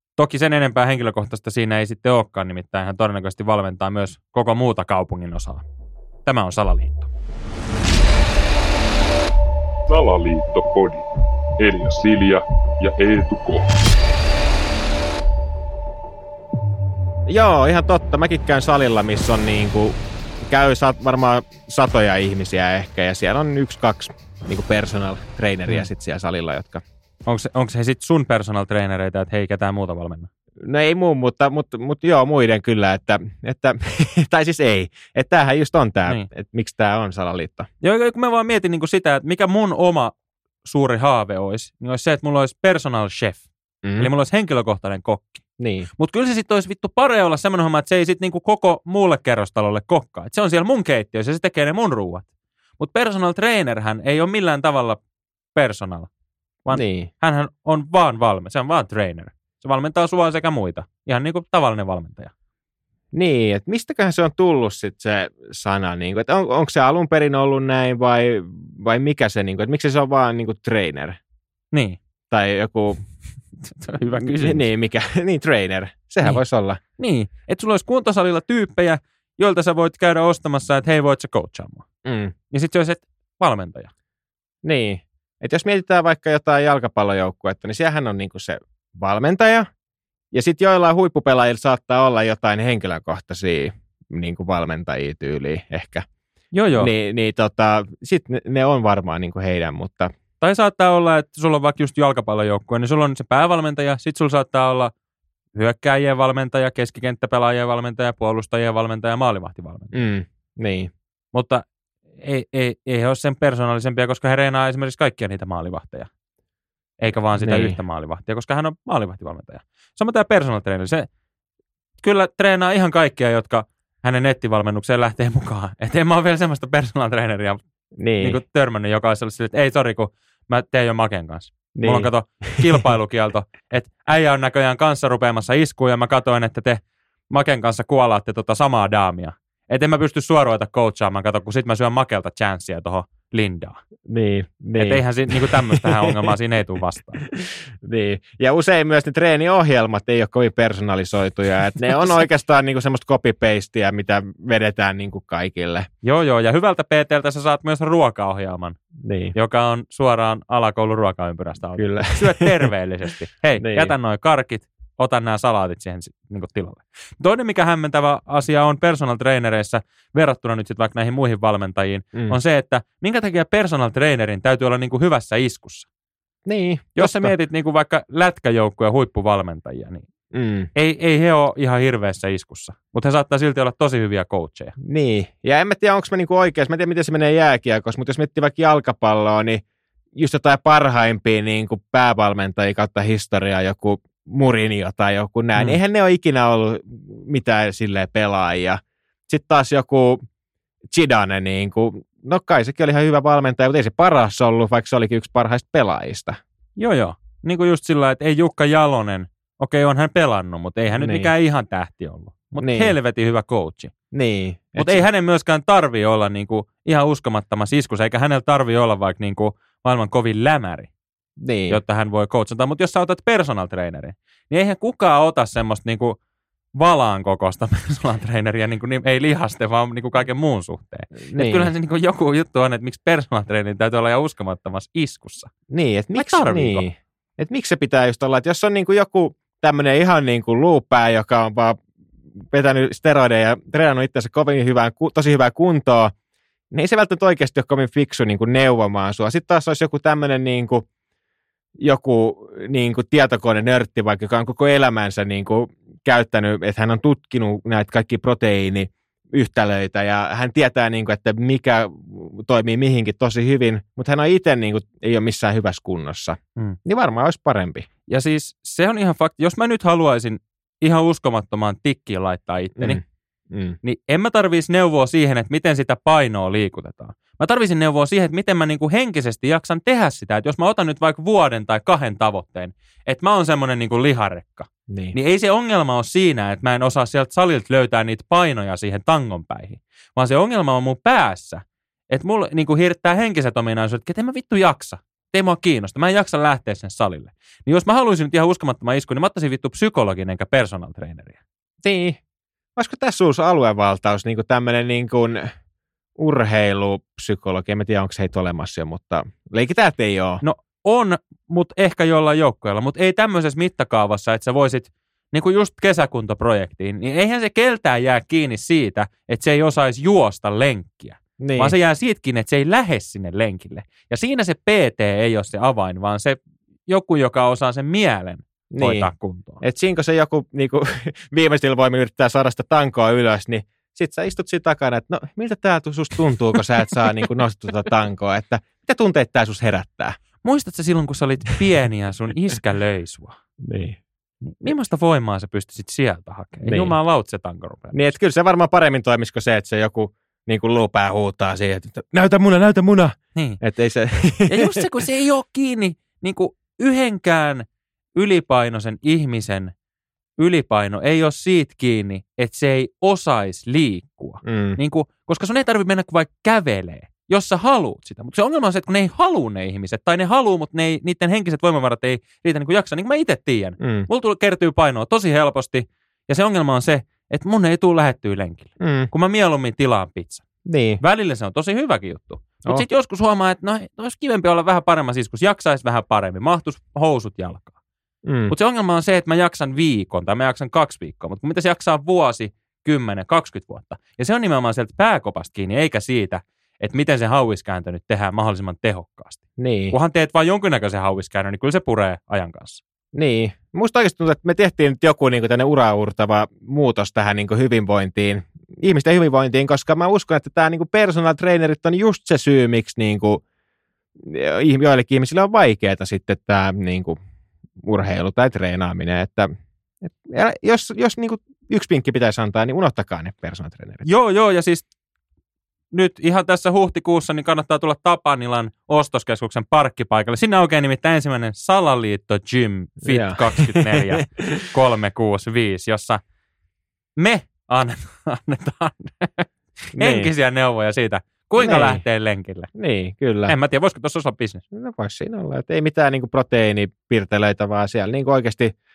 Toki sen enempää henkilökohtaista siinä ei sitten olekaan, nimittäin hän todennäköisesti valmentaa myös koko muuta kaupungin osaa. Tämä on Salaliitto. Salaliittopodi. Elia Silja ja Eetu K. Joo, ihan totta. Mäkin käyn salilla, missä on niinku, käy sat, varmaan satoja ihmisiä ehkä, ja siellä on yksi, kaksi niinku personal traineria Mm. sit siellä salilla, jotka... Onko he sitten sun personal trainereita, että hei, ketään muuta valmenna? No ei muu, mutta, mutta, mutta joo, muiden kyllä, että, että tai siis ei. Että tämähän just on tämä, Niin. niin. että miksi tämä on salaliitto. Joo, kun mä vaan mietin niin sitä, että mikä mun oma suuri haave olisi, niin olisi se, että mulla olisi personal chef. Mm. Eli mulla olisi henkilökohtainen kokki. Niin, Mutta kyllä se sitten olisi vittu pare olla semmoinen homma, että se ei sitten niinku koko muulle kerrostalolle kokkaa. Et se on siellä mun keittiössä ja se tekee ne mun ruuat. Mutta personal trainerhän ei ole millään tavalla personal, vaan niin. hänhän on vaan valme, se on vaan trainer. Se valmentaa sua sekä muita, ihan niin kuin tavallinen valmentaja. Niin, että mistäköhän se on tullut sit se sana, niin kuin, että on, onko se alun perin ollut näin vai, vai mikä se, niin kuin, että miksi se on vaan niin kuin trainer Niin, tai joku, hyvä kysymys. niin, mikä, niin trainer, sehän Niin. voisi olla. Niin, että sulla olisi kuntosalilla tyyppejä, joilta sä voit käydä ostamassa, että hei, voit sä coachaa mua. Mm. Ja sitten se olisi et valmentaja. Niin, että jos mietitään vaikka jotain jalkapallojoukkuetta, niin siellähän on niin kuin se valmentaja, ja sitten joillain huippupelaajilla saattaa olla jotain henkilökohtaisia niin kuin valmentajia tyyliin ehkä. Joo, joo. Niin, niin tota, sitten ne, ne on varmaan niin kuin heidän, mutta Tai saattaa olla, että sulla on vaikka just jalkapallojoukkue, niin sulla on se päävalmentaja, sitten sulla saattaa olla hyökkääjien valmentaja, keskikenttäpelaajien valmentaja, puolustajien valmentaja ja maalivahtivalmentaja. mm, niin, Mutta ei, ei, ei he ole sen persoonallisempia, koska he reenaa esimerkiksi kaikkia niitä maalivahteja. Eikä vaan sitä Niin. yhtä maalivahtia, koska hän on maalivahtivalmentaja. Sama tämä personal trainer. Se kyllä treenaa ihan kaikkia, jotka hänen nettivalmennukseen lähtee mukaan. Et en mä ole vielä semmoista personal traineria niin, niin kuin törmännyt, joka olisi ollut silleen, että ei sori, kun mä teen jo Maken kanssa. niin. Mulla on kato kilpailukielto, että äijä on näköjään kanssa rupeamassa iskuun ja mä katoin, että te Maken kanssa kuolaatte tota samaa daamia. Et en mä pysty suoruita coachaamaan, kato, kun sit mä syön Makelta chanssia tuohon Lindaan. Niin, Niin. niin. Et eihän si, niinku tämmöistähän ongelmaa siinä ei tule vastaan. niin. Ja usein myös ne treeniohjelmat ei ole kovin personalisoituja. Että ne on oikeastaan niinku semmoista copy-pastea, mitä vedetään niinku kaikille. Joo, joo, ja hyvältä PTltä sä saat myös ruokaohjelman, Niin, joka on suoraan alakoulun ruokaympyrästä. kyllä. Syö terveellisesti. Hei, niin. Niin. jätä noin karkit, ota nämä salaatit siihen niin tilalle. Toinen, mikä hämmentävä asia on personal trainereissä verrattuna nyt sitten vaikka näihin muihin valmentajiin, Mm. on se, että minkä takia personal trainerin täytyy olla niin kuin hyvässä iskussa. Niin, Jos sä totta. mietit niin kuin vaikka lätkäjoukkueen huippuvalmentajia, niin Mm. ei, ei he ole ihan hirveässä iskussa, mutta he saattaa silti olla tosi hyviä coacheja. Niin, ja en mä tiedä, onko mä niinku oikeassa, mä en tiedä, miten se menee jääkiekossa, mutta jos miettii vaikka jalkapalloa, niin just jotain parhaimpia niinku päävalmentajia kautta historiaa, joku Murinio tai joku näin, Mm. eihän ne ole ikinä ollut mitään silleen pelaajia. Sitten taas joku Zidane, niin kuin, no kai sekin oli ihan hyvä valmentaja, mutta ei se paras ollut, vaikka se olikin yksi parhaista pelaajista. Joo, joo. Niin kuin just sillä, että ei Jukka Jalonen, okei on hän pelannut, mutta ei hän nyt Niin. mikään ihan tähti ollut. Mutta niin. Helvetin hyvä coachi. Niin. Mutta ei se- hänen myöskään tarvi olla niinku ihan uskomattomassa iskussa, eikä hänellä tarvi olla vaikka niinku maailman kovin lämäri, niin. jotta hän voi coachata. Mutta jos sä otat personal trainerin, niin eihän kukaan ota semmoista niinku valaan kokosta personal traineria, niinku, niin, ei lihaste, vaan niinku kaiken muun suhteen. Niin. niin. kyllähän se niinku joku juttu on, että miksi personal trainerin täytyy olla ihan uskomattomassa iskussa. Niin, että miksi, niin. Et miksi se pitää just olla, että jos on niinku joku tämmöinen ihan niinku luupää, joka on vaan vetänyt steroideja ja treenannut itsensä kovin hyvään, tosi hyvää kuntoa, niin ei se välttämättä oikeasti ole kovin fiksu niinku neuvomaan sua. Sitten taas olisi joku tämmöinen niinku, joku niinku tietokone nörtti, vaikka joka on koko elämänsä niinku käyttänyt, että hän on tutkinut näitä kaikki proteiini yhtälöitä ja hän tietää, niin kuin, että mikä toimii mihinkin tosi hyvin, mutta hän on itse niin kuin, ei ole missään hyvässä kunnossa. Mm. Niin varmaan olisi parempi. Ja siis se on ihan fakti. Jos mä nyt haluaisin ihan uskomattomaan tikkiin laittaa itteni, mm. Mm. niin en mä tarvitsisi neuvoa siihen, että miten sitä painoa liikutetaan. Mä tarvisin neuvoa siihen, että miten mä niinku henkisesti jaksan tehdä sitä. Että jos mä otan nyt vaikka vuoden tai kahden tavoitteen, että mä oon semmoinen niinku liharekka, Niin. niin ei se ongelma ole siinä, että mä en osaa sieltä salilta löytää niitä painoja siihen tangon päihin, vaan se ongelma on mun päässä, että mulla niinku hirttää henkiset ominaisuudet, että en mä vittu jaksa. Ei mua kiinnosta. Mä en jaksa lähteä sen salille. Niin jos mä haluaisin nyt ihan uskomattoman iskun, niin mä ottaisin vittu psykologin enkä personal traineria. Niin. Olisiko tässä uusi aluevaltaus, niin kuin tämmöinen niin kuin urheilupsykologi, en tiedä onko heitä olemassa jo, mutta leikitään, että ei ole. No on, mutta ehkä jollain joukkueella, mutta ei tämmöisessä mittakaavassa, että sä voisit niin kuin just kesäkuntoprojektiin, niin eihän se keltään jää kiinni siitä, että se ei osaisi juosta lenkkiä. niin. Vaan se jää siitäkin, että se ei lähde sinne lenkille. Ja siinä se PT ei ole se avain, vaan se joku, joka osaa sen mielen hoitaa niin. kuntoon. Et siinä kun se joku niin kuin, viimeisillä voimin yrittää saada sitä tankoa ylös, niin sit sä istut siinä takana, että no miltä tää tu- susta tuntuu, kun sä et saa niin nostettua tuota tankoa, että mitä tunteita tää sus herättää? Muistatko silloin, kun sä olit pieni ja sun iskä löi sua? Niin. Millaista voimaa sä pystyisit sieltä hakemaan? Niin. Niin. Jumala se tanko rupeaa. Niin, että kyllä se varmaan paremmin toimisi kuin se, että se joku niin kuin luupää huutaa siihen, että näytä muna, näytä muna. Niin. Että ei se... Ja just se, kun se ei ole kiinni niin kuin yhdenkään ylipainoisen ihmisen ylipaino ei ole siitä kiinni, että se ei osaisi liikkua. mm. Niin kuin, koska sun ei tarvitse mennä kuin vaikka kävelee, jos sä haluut sitä. Mutta se ongelma on se, että kun ne ei halua ne ihmiset, tai ne haluaa, mutta ne ei, niiden henkiset voimavarat ei riitä niin kuin jaksa. Niin kuin mä itse tiedän. Mm. Mulla tulee, kertyy painoa tosi helposti, ja se ongelma on se, että mun ei tule lähettyä lenkille, Mm. kun mä mieluummin tilaan pizza. Niin. Välillä se on tosi hyväkin juttu. Mutta Oh. sitten joskus huomaa, että no, olisi kivempi olla vähän paremmassa iskussa, jaksaisi vähän paremmin, mahtuisi housut jalkaan. Mm. Mutta se ongelma on se, että mä jaksan viikon tai mä jaksan kaksi viikkoa, mutta mitä se jaksaa vuosi, 10, 20 vuotta. Ja se on nimenomaan sieltä pääkopasta kiinni, eikä siitä, että miten se hauiskääntö nyt tehdään mahdollisimman tehokkaasti. Niin. Kunhan teet vain jonkinnäköisen hauiskäännön, niin kyllä se puree ajan kanssa. Niin. Musta oikeasti tuntuu, että me tehtiin nyt joku niin tänne uraurtava muutos tähän niin hyvinvointiin, ihmisten hyvinvointiin, koska mä uskon, että tämä niin personal trainerit on just se syy, miksi niin kuin, joillekin ihmisille on vaikeaa sitten tämä niin kuin, urheilu tai treenaaminen. Että, et, älä- jos jos niin yksi pinkki pitäisi antaa, niin unohtakaa ne personal trainerit. Joo, joo, ja siis nyt ihan tässä huhtikuussa niin kannattaa tulla Tapanilan ostoskeskuksen parkkipaikalle. Sinne aukeaa nimittäin ensimmäinen Salaliitto Gym Fit Joo. 24 365, jossa me annetaan, annetaan henkisiä neuvoja siitä, kuinka Niin. lähtee lenkille. Niin, kyllä. En mä tiedä, voisiko tuossa olla bisnes. No voisi siinä olla, että ei mitään niin proteiinipirteleitä, vaan siellä niin oikeasti